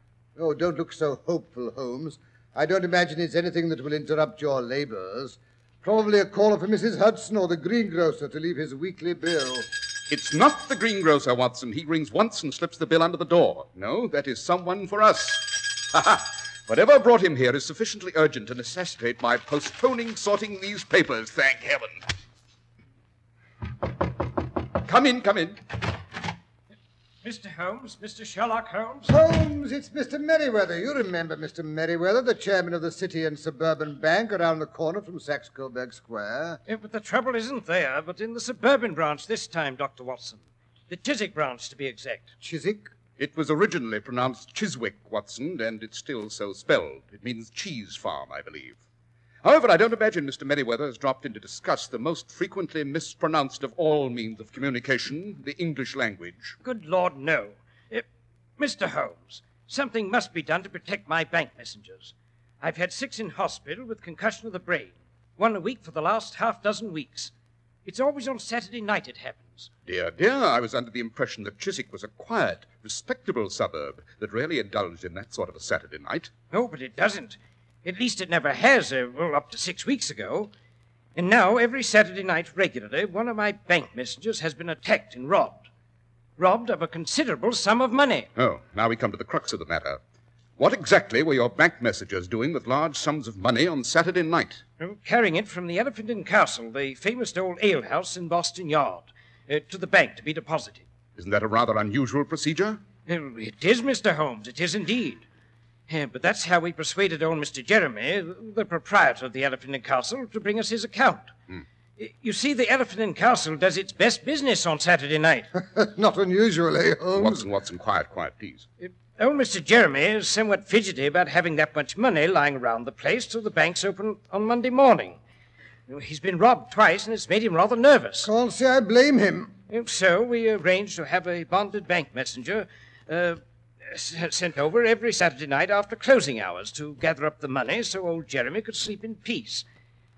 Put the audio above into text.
Oh, don't look so hopeful, Holmes. I don't imagine it's anything that will interrupt your labors. Probably a caller for Mrs. Hudson or the greengrocer to leave his weekly bill. It's not the greengrocer, Watson. He rings once and slips the bill under the door. No, that is someone for us. Ha ha! Whatever brought him here is sufficiently urgent to necessitate my postponing sorting these papers, thank heaven. Come in, come in. Mr. Holmes, Mr. Sherlock Holmes. Holmes, it's Mr. Merriweather. You remember Mr. Merriweather, the chairman of the City and Suburban Bank around the corner from Saxe Coburg Square? Yeah, but the trouble isn't there, but in the suburban branch this time, Dr. Watson. The Chiswick branch, to be exact. Chiswick? It was originally pronounced Chiswick, Watson, and it's still so spelled. It means cheese farm, I believe. However, I don't imagine Mr. Merriweather has dropped in to discuss the most frequently mispronounced of all means of communication, the English language. Good Lord, no. Uh, Mr. Holmes, something must be done to protect my bank messengers. I've had six in hospital with concussion of the brain, one a week for the last half dozen weeks. It's always on Saturday night it happens. Dear, dear, I was under the impression that Chiswick was a quiet, respectable suburb that rarely indulged in that sort of a Saturday night. No, but it doesn't. At least it never has, uh, well, up to six weeks ago. And now, every Saturday night regularly, one of my bank messengers has been attacked and robbed. Robbed of a considerable sum of money. Oh, now we come to the crux of the matter. What exactly were your bank messengers doing with large sums of money on Saturday night? Oh, Carrying it from the Elephant and Castle, the famous old alehouse in Boston Yard, uh, to the bank to be deposited. Isn't that a rather unusual procedure? Oh, It is, Mr. Holmes, it is indeed. Eh, But that's how we persuaded old Mr. Jeremy, the proprietor of the Elephant and Castle, to bring us his account. Eh, You see, the Elephant and Castle does its best business on Saturday night. Not unusually, Holmes. Watson, Watson, quiet, quiet, please. Eh, Old Mr. Jeremy is somewhat fidgety about having that much money lying around the place till the bank's open on Monday morning. He's been robbed twice, and it's made him rather nervous. Can't say I blame him. So we arranged to have a bonded bank messenger uh, s- sent over every Saturday night after closing hours to gather up the money so old Jeremy could sleep in peace.